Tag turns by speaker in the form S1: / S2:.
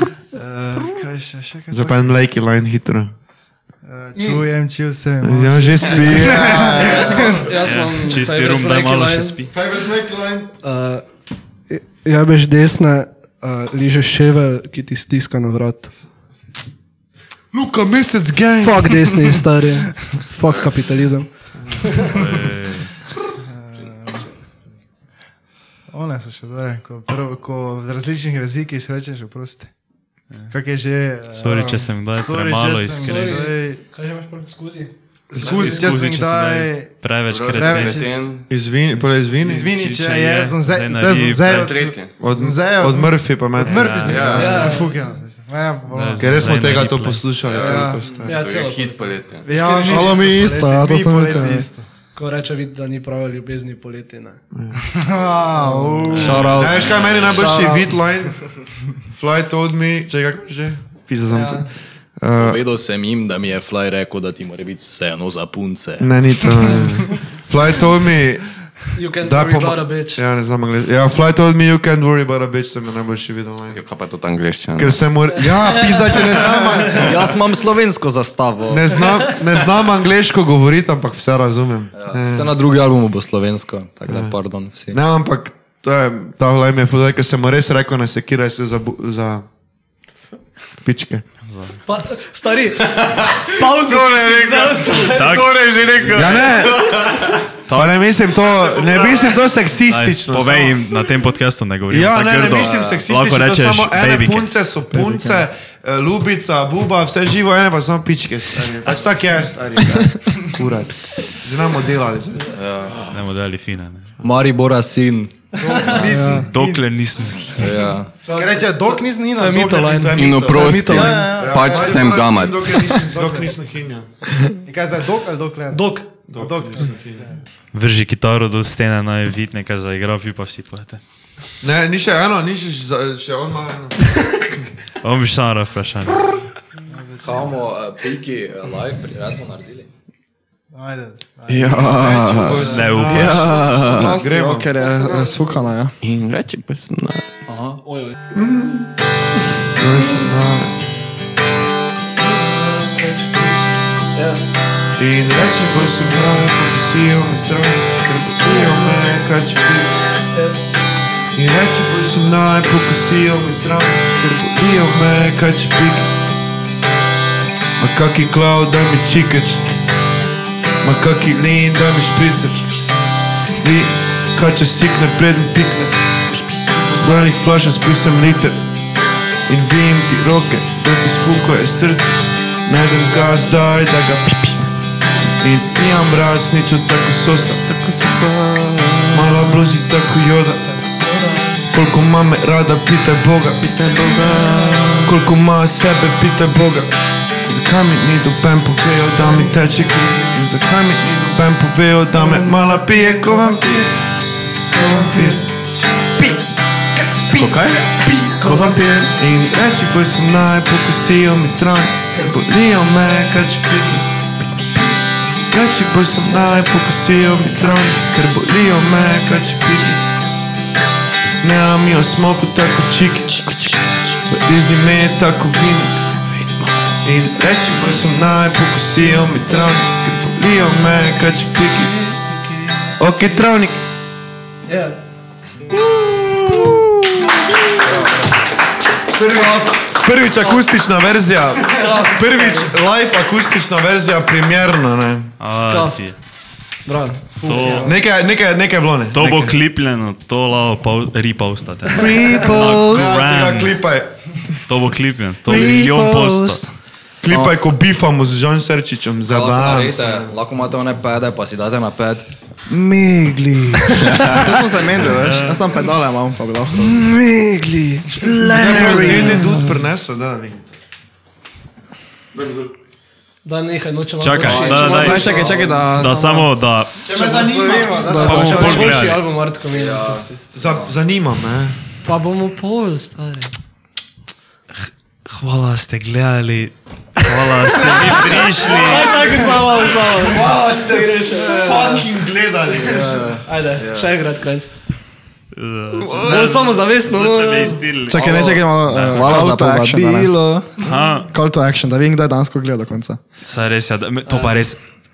S1: Eh, Kaj še, še kaj?
S2: Zdaj pa en lajki line hitro.
S1: Eh, Čujem, čil sem.
S2: Ja, že spi.
S3: Jaz imam
S4: Ja, Čisti
S3: favorite
S4: rum, da
S3: Frankie
S4: malo
S3: Line.
S4: še spi. E,
S3: Uh, ja, veš desne, uh, ližeš ševel, ki ti stiska na vrat.
S2: Luka, mesec gang.
S3: Fak desni, stari. Fak kapitalizem.
S1: One so še dobre, ko, prvo, ko v različnih jezikih srečaš oprosti. Kak je že... eh,
S4: Sorry, če sem kdaj
S1: sorry,
S4: premalo
S1: če sem
S4: iskren.
S1: kdaj-
S3: Kaj že imaš pol
S4: Ja,
S3: skuzi?
S1: Skuzi, če sem kdaj...
S4: Preveč
S1: Preveč
S4: krat.
S1: iz-
S2: Izvini, pa izvini.
S1: Izvini,
S4: Če-
S1: če
S4: če
S1: je,
S4: je,
S1: sem
S4: zdaj
S1: zdaj... Zdaj
S4: naredi
S1: sem zdaj...
S5: Na tretji.
S2: Od,
S1: Sem zdaj-
S2: od Murphy pa meter.
S1: Mrfi sem
S5: Ja,
S1: zdaj.
S3: ja.
S1: Fuken.
S2: Ker res smo tega to poslušali. Ja.
S3: Ja,
S5: To je
S3: celo.
S5: hit poletja.
S1: Ja,
S6: Halo, mi isto, ja, to sem rekel, ja.
S1: Isto.
S3: Ko reče vid, da ni prave ljubezni poleti, ne.
S1: Ah, uh.
S7: Šaral.
S2: Ne, veš kaj je meni najboljši vid line? Fly told me, če kako že? Pisa sem to.
S7: Vedel sem jim, da mi je Fly rekel, da ti mora biti vseeno za punce.
S2: Ne, ni to. ne. Fly told me,
S3: You can
S2: da
S3: worry
S2: poma-
S3: about a bitch.
S2: Ja, ne znam angleško. Ja, fly told me you can't worry about a bitch, sem je najboljši vid line.
S5: Jo, Kaj pa tudi angliščina?
S2: Ker se mora... Ja, pizda, če ne znam,
S7: Jaz imam slovensko zastavo.
S2: ne znam, ne znam angleško govoriti, ampak vse razumem.
S7: Ja, se na drugi albumu bo slovensko, tako da pardon vsi.
S2: Ne, ampak to je, ta vlaj mi je fudaj, ker sem mu res rekel, ne sekiraj se za, bu- za pičke.
S3: Pa, stari, pauzo.
S4: Tako je že rekel.
S2: Ja, ne, pa ne mislim to, ne mislim to seksistično.
S4: Povej jim, na tem podkastu ne govorim.
S2: Ja,
S4: tako
S2: ne, ne
S4: grdo.
S2: mislim
S4: Lahko
S2: seksistično, to
S4: rečeš,
S2: samo ene
S4: baby.
S2: punce so punce, eh, ljubica, buba, vse živo, ene pa samo pičke. stari. Pač tak je, stari. ja. Kurac. Znamo delali. zdaj.
S4: Ne bomo dali fina. ne.
S7: Maribora sin.
S1: Nisem.
S4: Dokler nisem.
S7: Ja.
S1: Ker reče, dok nisem ni na
S3: mito line.
S2: Zdaj mi
S5: In
S2: to.
S5: oprosti,
S3: Ja,
S5: pač sem gamat.
S2: Dokler nisem- Dok nisem hinja.
S1: Kaj zdaj, dok ali dokler?
S3: Dok.
S2: Dok nisem hinja.
S4: Vrži kitaro do stene, naj vid nekaj zaigra, vi pa vsi plete.
S2: Ne, ni še eno, ni še, za- še on malo eno.
S4: On bi šara vprašanje.
S7: Kamo, uh, piki uh, live, priradno naredili.
S1: Ajde.
S5: Ja,
S4: Ne upam.
S6: Gremo, ker je razfukana, ja.
S5: in Mm, reči pa sem no. na.
S2: In reči, ko sem bila, ko si jo mi troj, ker potijo me, kaj če bi. In reči, ko sem naj, ko si jo mi troj, ker potijo me, kaj če bi. Ma kaki klav, daj mi čikač, ma kaki lin, daj mi špricač. Ni, kaj če sikne, preden pikne. Zbranih flaša spisam liter in vijem ti roke, da ti spukuje srce. Najdem ga zdaj, da ga pipi. In pijam raz, nič od tako sosa, tako sosa. Mala bluzi tako joda. Koliko mame rada, pitaj Boga, pitaj Boga. Koliko ima sebe, pitaj Boga. Zakaj mi ni doben povejo, da mi teče kri? In zakaj mi ni doben povejo, da me mala pije, ko vam pije? Ko vam pije? Ko kaj? Ko vam pije? In reči, ko sem naj, pokusijo mi tran, bolijo me, kaj če pijem. Kači bolj sem naj, pokusijo mi tron, ker bolijo me, kači piki. Ne, mi jo smo kot tako čiki, izni me je tako vino. In reči bolj sem naj, pokusijo mi tron, ker bolijo me, kači piki. Ok, travnik.
S3: Ja.
S2: Prvič akustična verzija, prvič live akustična verzija, primerna, ne.
S4: A,
S3: Skaft.
S4: ti.
S3: Bravo.
S2: ja.
S4: To,
S2: Nekaj, nekaj, nekaj vlone.
S4: to bo klipljeno, to lao ripostate.
S2: Tega
S4: Gram.
S2: klipaj.
S4: To bo klipljeno, to bo milijon posta.
S2: Klipaj, ko bifamo z Žan Srčičem, za
S7: Lahko,
S2: dan.
S7: naredite, lahko imate one pede, pa si date na ped.
S6: Migli. To smo zamenjali, veš. Jaz sem pedale imam, pa bi lahko. Migli.
S2: Zdaj, dud prenese, da, da vidim.
S3: Da, nehaj, nočem vam
S4: Čakaj,
S3: boljši.
S4: da,
S3: Če
S4: da,
S3: vam
S4: daj.
S6: Daj,
S3: boljši
S6: čakaj,
S3: album.
S6: čakaj, da...
S4: Da samo, da...
S1: me zanima,
S3: Da,
S4: bomo
S3: če
S4: pol
S3: boš boljši
S4: gledali.
S3: album Artko mi
S2: Ja.
S3: je.
S2: pač Za, zanima me.
S3: Pa bomo pol, stari.
S4: Hvala, ste gledali. Hvala, ste vi prišli.
S3: Čakaj, samo, samo.
S2: Hvala, ste fucking gledali. Ja.
S3: Ajde, še enkrat, kranc. Bolj samozavestno, no.
S4: Ste me
S3: no.
S4: iztirili.
S6: Čakaj, ne, čakaj malo. eh,
S7: Hvala
S6: call
S7: za
S6: to action danes.
S7: povabilo.
S4: Aha,
S6: Call to action, da vidim, kdaj dansko gleda do konca.
S4: saj res je, da- me- to pa res,